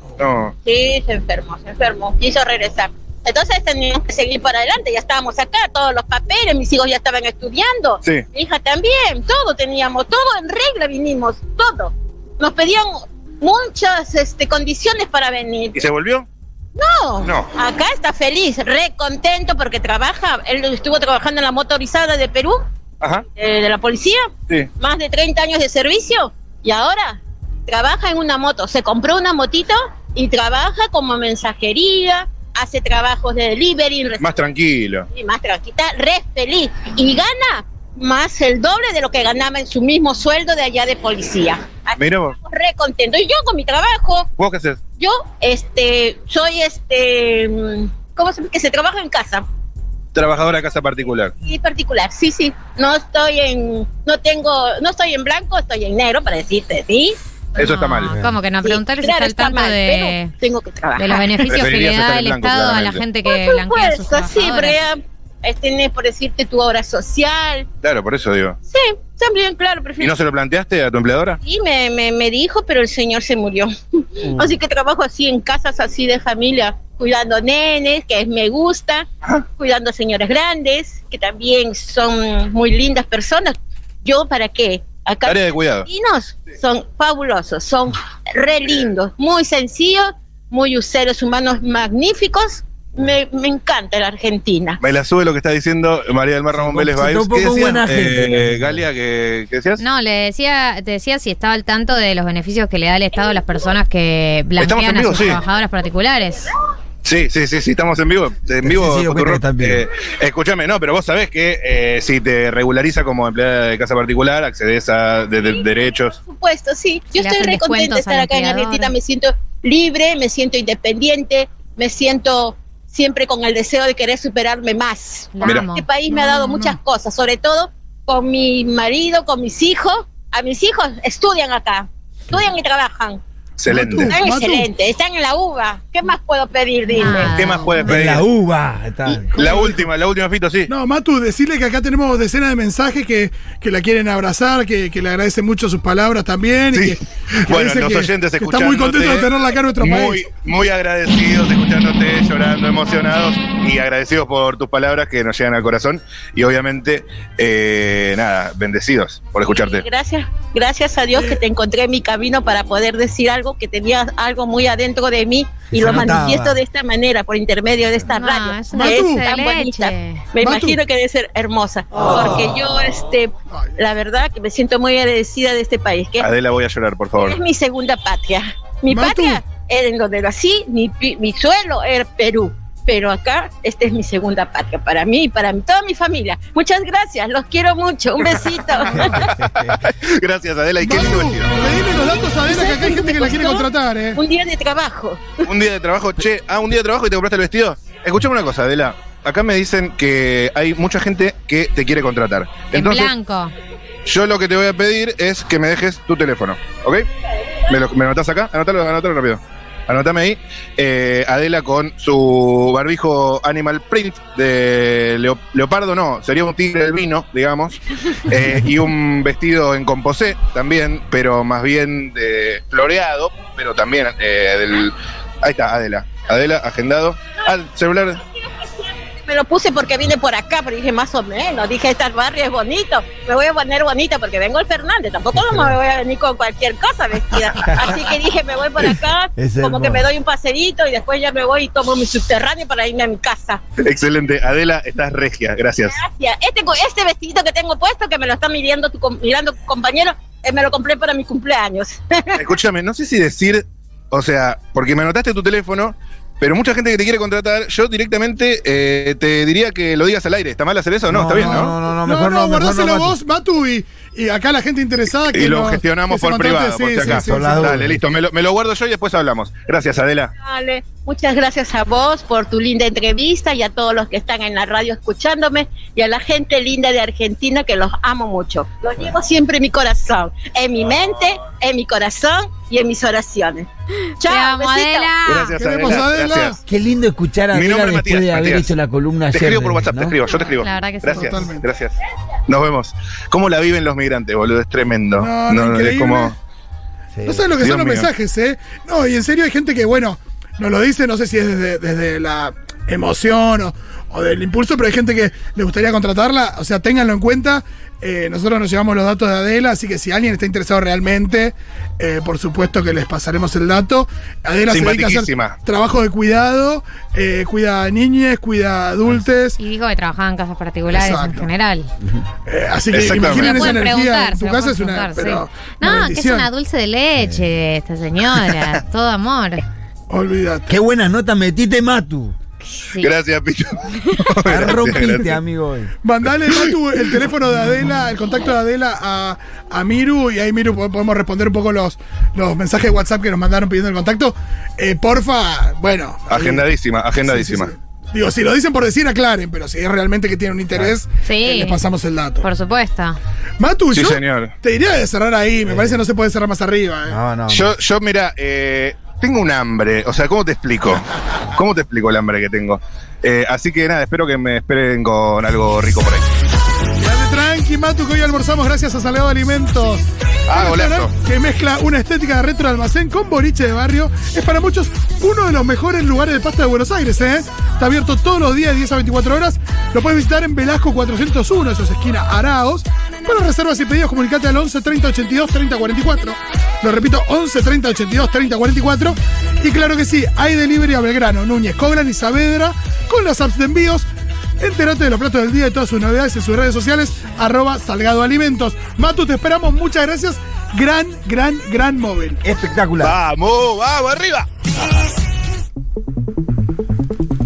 No. Sí, se enfermó, se enfermó, quiso regresar. Entonces teníamos que seguir para adelante, ya estábamos acá, todos los papeles, mis hijos ya estaban estudiando, Sí. mi hija también, todo teníamos, todo en regla vinimos, todo. Nos pedían muchas este, condiciones para venir. ¿Y se volvió? No, No. acá está feliz, re contento porque trabaja, él estuvo trabajando en la motorizada de Perú, Ajá. eh, de la policía, Sí. más de 30 años de servicio y ahora trabaja en una moto. Se compró una motito y trabaja como mensajería, hace trabajos de delivery, re- Más tranquilo. y más tranquila, re feliz y gana más el doble de lo que ganaba en su mismo sueldo de allá de policía. Así Mira vos. re contento. Y yo con mi trabajo, ¿Vos qué haces? yo este soy este mm, ¿cómo se que se trabaja en casa? Trabajadora de casa particular. Y particular, sí, sí. No estoy en, no tengo, no estoy en blanco, estoy en negro para decirte, ¿sí? Eso está mal. Ah, ¿Cómo que no? Sí, Preguntarle claro, si está al tanto mal, de, pero tengo que trabajar. de los beneficios que Preferirías le da estar en el blanco, Estado a la claramente. gente Por que blanquea a sus supuesto, sí, trabajadoras. Brea, eh, tenés por decirte tu obra social. Claro, por eso digo. Sí, también, claro, ¿Y prefiero. no se lo planteaste a tu empleadora? Sí, me, me, me dijo, pero el señor se murió. Así que trabajo así en casas así de familia, cuidando nenes, que me gusta, cuidando señores grandes, que también son muy lindas personas. Yo, ¿para qué? Acá Área de cuidado. vinos son fabulosos, son re lindos, muy sencillos, muy seres humanos magníficos. Me, me encanta la Argentina. Me la sube lo que está diciendo María del Mar Ramón Vélez Se Baez. topó ¿Qué con decían? buena gente. Eh, Galia, ¿qué, qué decías? No, le decía, te decía si estaba al tanto de los beneficios que le da el Estado a las personas que blanquean en a vivo, sus sí. trabajadoras particulares. Sí, sí, sí, sí, estamos en vivo. En vivo, sí, sí, Futuro. opina también. Eh, escúchame, no, pero vos sabés que eh, si te regulariza como empleada de casa particular, accedes a de- de- derechos. Por supuesto, sí. Yo Le estoy hacen re contenta descuentos de estar al acá en empleador. Argentina, me siento libre, me siento independiente, me siento siempre con el deseo de querer superarme más. La Mira. amo. Este país me ha No, dado no, muchas cosas, sobre todo con mi marido, con mis hijos. A mis hijos estudian acá, estudian y trabajan. Excelente. Matu. Están excelentes, están en la UVA. ¿Qué más puedo pedir, dime? Nada. ¿Qué más puedes De pedir? la uva. está. La última, la última, Fito, sí. No, Matu, decirle que acá tenemos decenas de mensajes que, que la quieren abrazar, que, que le agradecen mucho sus palabras también. Sí. Y que, que Bueno, dice los que- oyentes que escuchándote. Está muy contento de tenerla acá en nuestro muy, país. muy agradecidos, escuchándote, llorando, emocionados y agradecidos por tus palabras que nos llegan al corazón. Y obviamente, eh, nada, bendecidos por Y escucharte. eh, Gracias, gracias a Dios que te encontré en mi camino para poder decir algo que tenía algo muy adentro de mí y Se lo notaba. manifiesto de esta manera, por intermedio de esta No, radio. Ah, es que una es dulce de tan bonita. leche. Me Matu. imagino que debe ser hermosa, porque yo, este, la verdad que me siento muy agradecida de este país, que Adela, voy a llorar, por favor. es mi segunda patria. Mi Matu. patria era en donde nací, mi, pi- mi suelo era Perú. Pero acá, esta es mi segunda patria para mí y para toda mi familia. Muchas gracias, los quiero mucho. Un besito. Gracias, Adela, y qué Matu, lindo vestido. pedile los datos a Adela que acá hay gente que la quiere ¿Costó? contratar, ¿eh? Un día de trabajo. Un día de trabajo, che, ah, un día de trabajo y te compraste el vestido. Escuchame una cosa, Adela. Acá me dicen que hay mucha gente que te quiere contratar. En Entonces, blanco. yo lo que te voy a pedir es que me dejes tu teléfono, ¿ok? ¿Me lo me anotás acá? Anotalo, anotalo rápido. Anotame ahí. Eh, Adela con su barbijo animal print de leo- leopardo, no, sería un tigre del vino, digamos. Eh, y un vestido en composé también, pero más bien eh, floreado, pero también eh, del... Ahí está, Adela. Adela, agendado. Al celular. Me lo puse porque vine por acá, pero dije más o menos. Dije, este barrio es bonito. Me voy a poner bonita porque vengo el Fernández. Tampoco no me voy a venir con cualquier cosa vestida. Así que dije, me voy por acá, Es como que hermoso. me doy un paseíto y después ya me voy y tomo mi subterráneo para irme a mi casa. Excelente. Adela, estás regia. Gracias. Gracias. Este, co- este vestidito que tengo puesto, que me lo está midiendo tu, com- mirando tu compañero, eh, me lo compré para mi cumpleaños. Escúchame, no sé si decir, o sea, porque me anotaste tu teléfono, pero mucha gente que te quiere contratar, yo directamente eh, te diría que lo digas al aire. ¿Está mal hacer eso o no? ¿Está bien, no? No, no, no, no, mejor no, mejor guardáselo no, Matu. vos, Matu, y, y acá la gente interesada que Y lo nos- gestionamos que se por contacte, privado, sí, por si sí, acaso. sí, sí. Dale, listo. Me lo, me lo guardo yo y después hablamos. Gracias, Adela. Vale, muchas gracias a vos por tu linda entrevista y a todos los que están en la radio escuchándome y a la gente linda de Argentina que los amo mucho. Los llevo siempre en mi corazón, en mi mente, en mi corazón y en mis oraciones. Chao, amo, besitos. Adela. Gracias, Queremos Adela. Adela. Gracias. Qué lindo escuchar a Mi Adela nombre es después Matías. de haber Matías. hecho la columna Te ayer. escribo por de- WhatsApp, ¿no? te escribo, yo te escribo. La verdad que sí. gracias, Totalmente. gracias. Nos vemos. ¿Cómo la viven los migrantes, boludo? Es tremendo. No, no, es increíble. como. Sí. No sabes lo que Dios son los mío. mensajes, ¿eh? No, y en serio hay gente que, bueno, nos lo dice, no sé si es desde, desde la emoción o, o del impulso, pero hay gente que le gustaría contratarla, o sea, ténganlo en cuenta. Eh, nosotros nos llevamos los datos de Adela, así que si alguien está interesado realmente, eh, por supuesto que les pasaremos el dato. Adela se dedica a hacer Simpaticísima. trabajo de cuidado, eh, cuida a niñes, cuida a adultes, Y dijo que trabajaba en casas particulares en Exacto. general. eh, así que Exactamente. imaginen Se lo esa pueden energía. preguntar, se en tu lo casa es pueden preguntar, una, pero sí. una No, que es bendición. una dulce de leche esta señora. Todo amor. Olvídate. Qué buenas notas metiste, Matu. Sí. Gracias, Pichu. La Gracias, rompiste, gracias. amigo. hoy. Mandale Matu, el teléfono de Adela, el contacto de Adela a, a Miru y ahí Miru po- podemos responder un poco los, los mensajes de WhatsApp que nos mandaron pidiendo el contacto. Eh, porfa, bueno. ahí- Agendadísima, agendadísima. Sí, sí, sí. Digo, si lo dicen por decir, aclaren, pero si es realmente que tienen un interés, Sí. eh, les pasamos el dato. Por supuesto. Matu, Sí, yo señor. Eh. te diría de cerrar ahí, me parece que no se puede cerrar más arriba. eh. No, no. Yo, yo mira, eh, tengo un hambre. O sea, ¿cómo te explico? ¿Cómo te explico el hambre que tengo? Eh, así que nada, espero que me esperen con algo rico por ahí. Dale tranqui, Matu, que hoy almorzamos gracias a Salgado Alimentos. Ah, Un golazo. restaurante Que mezcla una estética de retro almacén con boliche de barrio. Es para muchos uno de los mejores lugares de pasta de Buenos Aires, ¿eh? Está abierto todos los días, 10 a 24 horas. Lo puedes visitar en Velasco 401, eso es esquina Araos. Para reservas y pedidos, comunicate al 11 30 82 30 44. Lo repito, 11 30 82 30 44. Y claro que sí, hay delivery a Belgrano, Núñez, Cobran y Saavedra con las apps de envíos. Entérate de los platos del día y todas sus novedades en sus redes sociales, arroba Salgado Alimentos. Matu, te esperamos, muchas gracias. Gran, gran, gran móvil. Espectacular. Vamos, vamos, arriba.